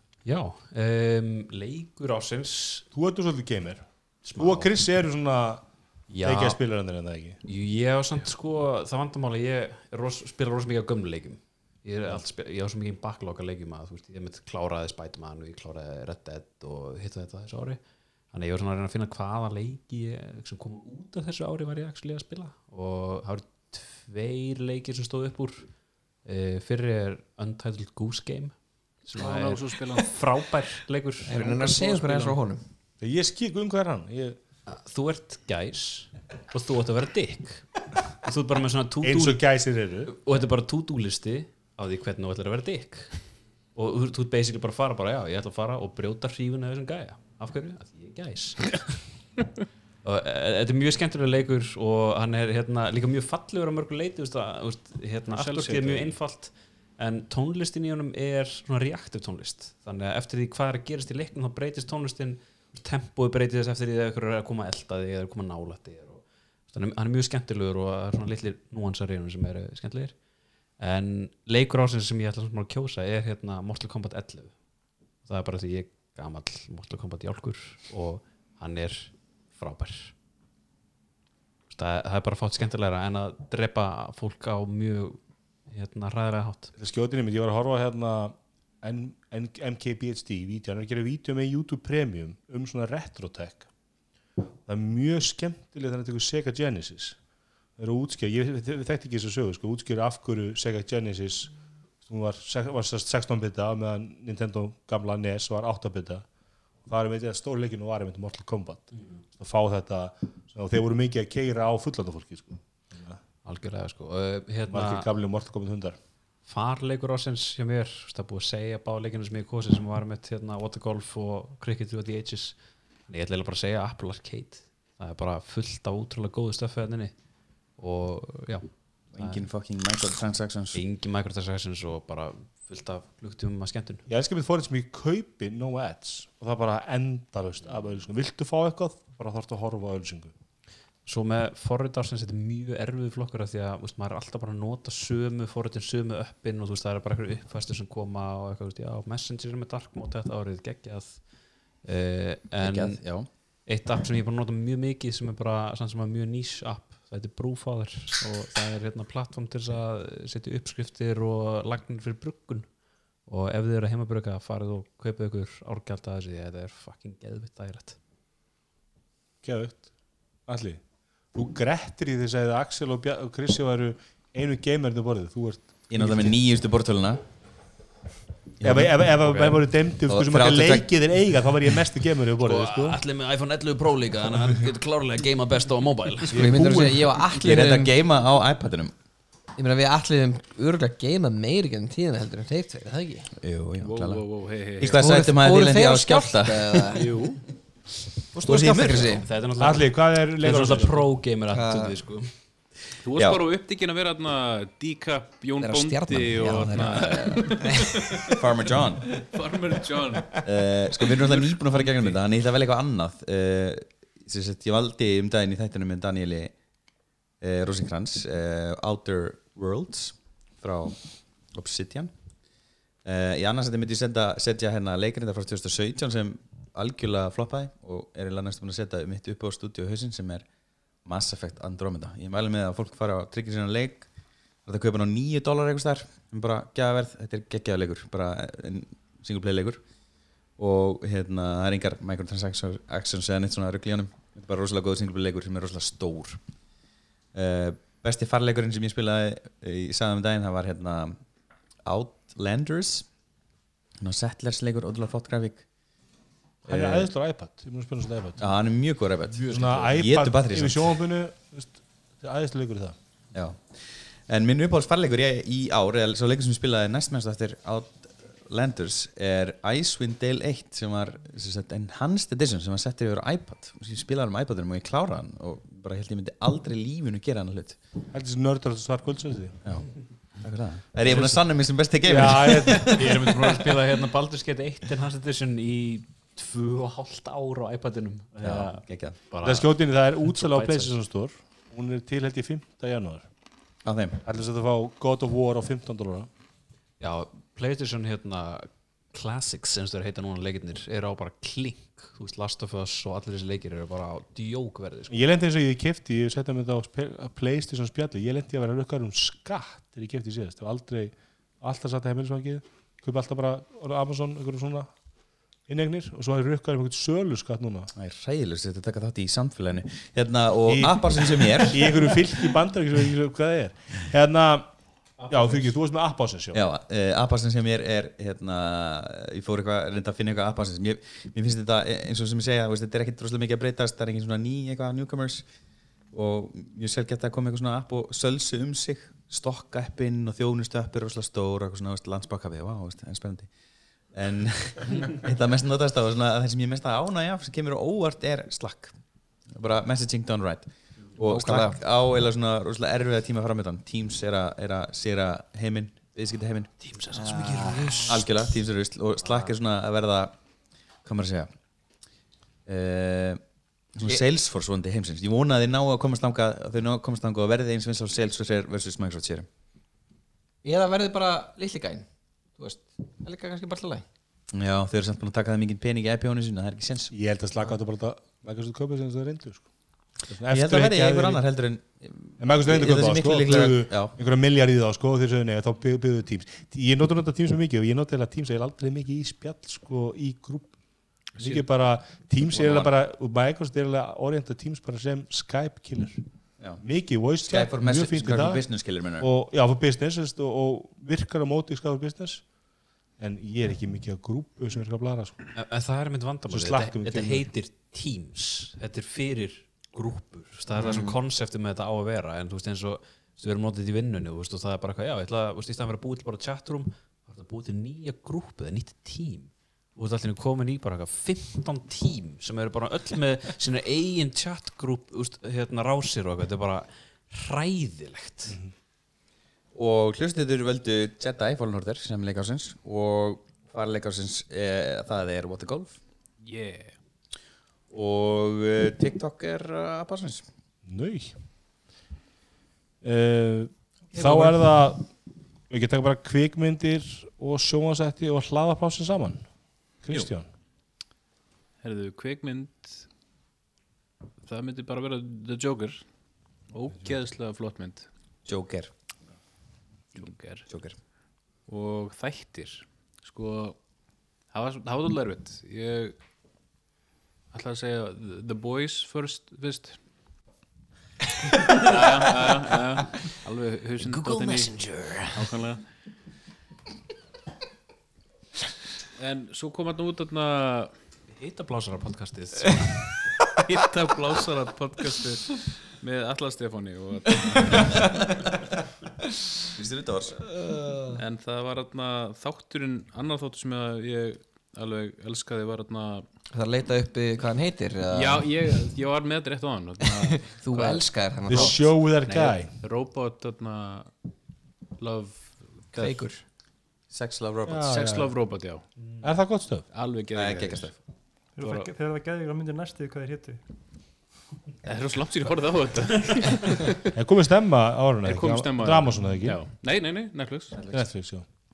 Já, um, leikur ásins þú ertu svolítið gamer. Þú og Chris eru svona Já, ekki að spila hendur en það ekki? Jú, ég á samt sko, það vandamáli ég ros, spila rosa mikið á gömlu leikjum. Ég, er allt spila, ég á svo mikið backlog að leikjum að þú veist, ég mitt kláraði Spiderman og ég kláraði Red Dead og hitt og þetta þessu ári þannig ég var svona að reyna að finna hvaða leiki sem kom út af þessu ári var ég actually að spila. Og það voru tveir leikir sem stóðu upp úr. Uh, fyrir er Untitled Goose Game sem er frábær leikur. Er hann að segja okkur eins frá honum. Ég skik um hvað er hann. Ég, þú ert gæs og þú ætti að vera dick. Og þú ert bara með svona to-do Eins og gæsir eru. Og þetta er bara to-do listi á því hvernig þú ætlar að vera dick. Og þú þú ert basically bara að fara bara já, ég ætla að fara og brjóta hrífuna þessum gæja af hverju? Af því ég gæs. Og e, þetta er mjög skemmtilega leikur og hann er hérna, líka mjög fallegur á mörgu leiti hérna, afturkið er mjög einfalt en tónlistin í honum er svona reaktiv tónlist. Þannig að eftir því hvað er að gerast í leiknum þá breytist tónlistin tempói breytist eftir því að ykkur er að koma að elda þig eða að koma og, þannig að hann er mjög skemmtilegur og það er svona litlir núansar í honum sem eru skemmtilegir. En leikur ásins sem ég ætla að kjósa er hérna Mortal Kombat 11 það er bara því ég er gamall Mortal Kombat jálkur og hann er frábær. Það, það er bara fátt skemmtilegra en að drepa fólk á mjög hérna hræðilega hátt. Þetta skjótinni mitt, ég var að horfa hérna MKBHD vídeo, hann er að gera vídeo með YouTube Premium um svona retrotech það er mjög skemmtileg þannig að tekur Sega Genesis. Það eru útskjör, ég þekkti ekki þessu sögu sko, útskjör af hverju Sega Genesis hún var, var sest 16 bita meðan Nintendo gamla NES var 8 bita. Það er með þetta stórleikin og var með Mortal Kombat. Að fá þetta, og þeir voru mikið að keira á fullanda fólki sko. algjörlega sko. Uh, hérna, margir gamli Mortal Kombat hundar. Farleikur ásins hjá mér það er búið að segja báleikinu sem ég kosi sem var með hérna, watergolf og cricket through the ages. En ég ætla bara að segja Apple Arcade. Það er bara fullt af útrúlega góðu stöfið henni og já Engin fucking microtransactions engin microtransactions og bara fullt af luktum að skemmtun Ég elskar mitt fórið sem ég kaupi no ads og það bara endalust af auðlýsingum. Viltu fá eitthvað? Bara þarftu að horfa á auðlýsingu. svo með forritarsins þetta er mjög erfið flokkur af því að úst, maður er alltaf bara að nota sömu forritin sömu uppin og þú veist það er bara eitthvað uppfæstur sem koma og eitthvað, þú veist, já, Messenger er með dark mode þetta árið geggjað uh, en Geggjað, eitt app sem ég er bara að nota mjög mikið sem er bara samt sem er mjög nýs app það heitir Brewfather og það er hérna plattform til þess að setja uppskriftir og lagnir fyrir bruggun og ef þið eru að heimabrugga farið og kaupið ykkur árgjald að þessi því þetta er fucking geðvitt dægilegt Geðugt. Alli, þú grettir í þess að Axel og, og Krissi varu einu gamerinu borðið. Þú ert, ég náttúrulega með nýjustu bortöluna ef, ef, ef, ef, ef voru demdi Og sko, sem ekki 32 leikið þér eiga, þá var ég mestu gamerinu borðið, sko. Allir með iPhone 11 Pro líka þannig að hann getur klárlega að geima best á mobile. Sko, ég myndi að segja, ég Ég allir er þetta um, að geima á iPadinum. Ég meina við allir um örgulega geima meiri gennum tíðina heldur en þeir tveir, er það ekki? Jú, Wow, klála Í hvað sættum að þið lendi á skjálta eða? Jú, Þú veist skjálta, Krissi? Þetta er náttúrulega Alli, hvað er Þetta er leikur náttúrulega pro gamer Hvað- attitude sko. Þú varst bara upptíkin að vera þarna D-Cup, Jón já, og þeirra- Farmer John. Farmer John. Uh, Sko við erum alltaf nýbúin að fara í gegnum þetta Þannig ég ætla að velja eitthvað annað. Uh, sem sagt, Ég valdi um daginn í þættinu með Danieli uh, Rosenkrantz uh, Outer Worlds frá Obsidian. Uh, Í annars þetta myndi ég senda, setja hérna leikarindar frá 2017 sem algjörlega floppaði og er eiginlega næstu búin að setja mitt upp á stúdíu hausinn sem er Mass Effect Andromeda. Ég mæli með að fólk fara að tryggja sína leik. Þetta kaupa hann á 9 dólar eitthvað þar bara gæðaverð, þetta er geggjaða leikur. Bara single play leikur. Og hérna, það er engar microtransactions eða neitt svona honum. Þetta er bara rosalega góður single play leikur sem er rosalega stór. Uh, besti farleikurinn sem ég spilaði í sagðum daginn, það var hérna Outlanders. Settlers leikur, ótrúlega flott grafík Hann er Eh, æðislega á iPad, ég mun að spila svona iPad. Já, hann er mjög góður iPad. Svona iPad yfir er æðislega leikur í það. Já, en minn uppáhalds farleikur ég, í ár, eða svo leikur sem ég spilaði næstmennst eftir Outlanders er Icewind Dale 1 sem var sem sagt, enhanced edition sem var settir yfir iPad. Og ég spilaði hann um iPadunum og ég kláraði hann og bara held ég myndi aldrei lífinu gera hann hlut. Heldur þessi nördar að svara kvöldsveiti Já, Er ég búin að sanna mig sem besti gamer? Já, ég, Ég er myndið að spila hérna Baldur's Gate 1 Enhanced Edition í tvö og hálft ár á iPadinum. Bara, það er skjótinni, það er útsala á. PlayStation Store. Hún er til held ég 5. janúar. Þeim. Heldur þess að fá God of War á 15 dólar Já, PlayStation hérna Classics, eins og þeir heita núna leikirnir eru á bara klink, þú veist Last of Us og allir þessi leikir eru bara á djókverði sko. Ég lendi eins og ég kefti, ég setja mig þetta á PlayStation spjallu, ég lendi að vera rökkar um skatt þegar ég kefti síðast, það var aldrei alltaf satt að heimilisvangið, kaupi alltaf bara Amazon, einhverjum svona innegnir og svo er rökkar um einhvern sölu skatt núna. Það er ræðilegt þetta taka þátt í samfélaginu. Hérna, og Í- appar sem sem ég er. Í einhverju fylk í bandar, ekki sem hvað það er. Hérna, já þú ekki, þú varst með Appásins Já, uh, appassin sem ég er, er hérna, ég fór eitthvað, reynda að finna eitthvað appassin sem ég, mér finnst þetta eh, eins og sem ég segja, þú veist, þetta er ekkit droslega mikið að breytast, það er engin svona ný eitthvað newcomers. Og ég sjálf geta að koma eitthvað svona app og sölsu um sig, stokka appinn og þjónustu appir rosalega stór og eitthvað svona, þú veist, landsbakkafi, vá, veist, en spennandi. En þetta mest notast á, svona, það sem ég mest að ánægja sem kemur á óvart er Slack, bara messaging done right. Og. Slack. á eða svona rosalega erfiða tíma framöndan Teams er að, er að séra heiminn viðskipta heiminn. Teams er svo mikið rust algjörlega, Teams er rusl. Og Slack er svona að verða hvað maður að segja? Uh, svona Salesforce vondi heimsins. Ég vona að þið ná að komast langa þau ná að komast langa og verði eins og eins og Salesforce er versus Microsoft sérum Eða verði bara litli gæn Þú veist, það er líka kannski bara alltaf læg já, þau eru samt búin að taka það mikið pening í IPO-nu sína, það er ekki sens ég held að slaka þetta bara að Microsoft kaupa sem það reyndu sko. ég held að verði einhver annar heldur en Ég- að sko, einhverja miljard í það sko, og þeir sögðu nei, þá byggðu Teams. Ég nota nota Teams mjög mikið og ég nota eða Teams er aldrei mikið í spjall sko, í grúp. Mikið bara, Teams er bara og Microsoft er orientað Teams bara sem Skype killer. Já. mikið voice Skype mjög message, fínt í minnur og já, for business og, og virkar á móti Skype for business en ég er ekki mikið að grúpu sem virkar að blara sko. En, það er mynd Slack þetta, þetta heitir Teams. Þetta er fyrir grúpur Það er það sem konseptið með þetta á að vera. En þú veist eins og við erum notið í vinnunni og það er bara eitthvað, já, ég ætla að, í staðan að búið til bara chatroom þá er þetta búið til nýja grúpu eða nýtt tím og þú veist allir komin í bara eitthvað 15 tím sem eru bara öll með sína eigin chatgrúp hérna rásir og eitthvað, þetta er bara hræðilegt og hlustendur völdu Jedi Fallen Order sem leikásins og farleikásins e, það er What the Golf. Yeah. Og uh, TikTok er appasins Nau uh, Þá er það við getum bara kvikmyndir og sjónvarsætti og hlaðaplásin saman. Kristján. Herðu, kveikmynd Það myndi bara vera The Joker. Ógeðslega flott mynd. Joker, Joker. Joker. Og þættir Sko Það var, það var alveg erfitt. Ég ætla að segja The- Boys first Fyrst. Jæja, jæja, jæja Alveg hausinn Google Messenger. Ákvæmlega En svo kom hann út þarna Hittablásara podcastið Hitta blásara podcasti með Alla Stefáni og, Þér vars? en það var þarna þátturinn annar þáttur sem að ég alveg elskaði var þarna Það er að leita uppi hvað hann heitir eða? já, ég, ég var með þetta rétt á hann þarna, Þú elskar hann The show with that guy Robot þarna Love. Feikur Sex Love Robots Já, Sex já. Love Robot, já Er það gott stöð? alveg Nei, geðið Þegar það- ykkur að myndir næstu hvað þeir hétu það er svo langt sér ég horfði á þetta Er komið stemma á árunni? Er komið stemma- Drama svona ekki? já. nei, nei, nei, Netflix Netflix, já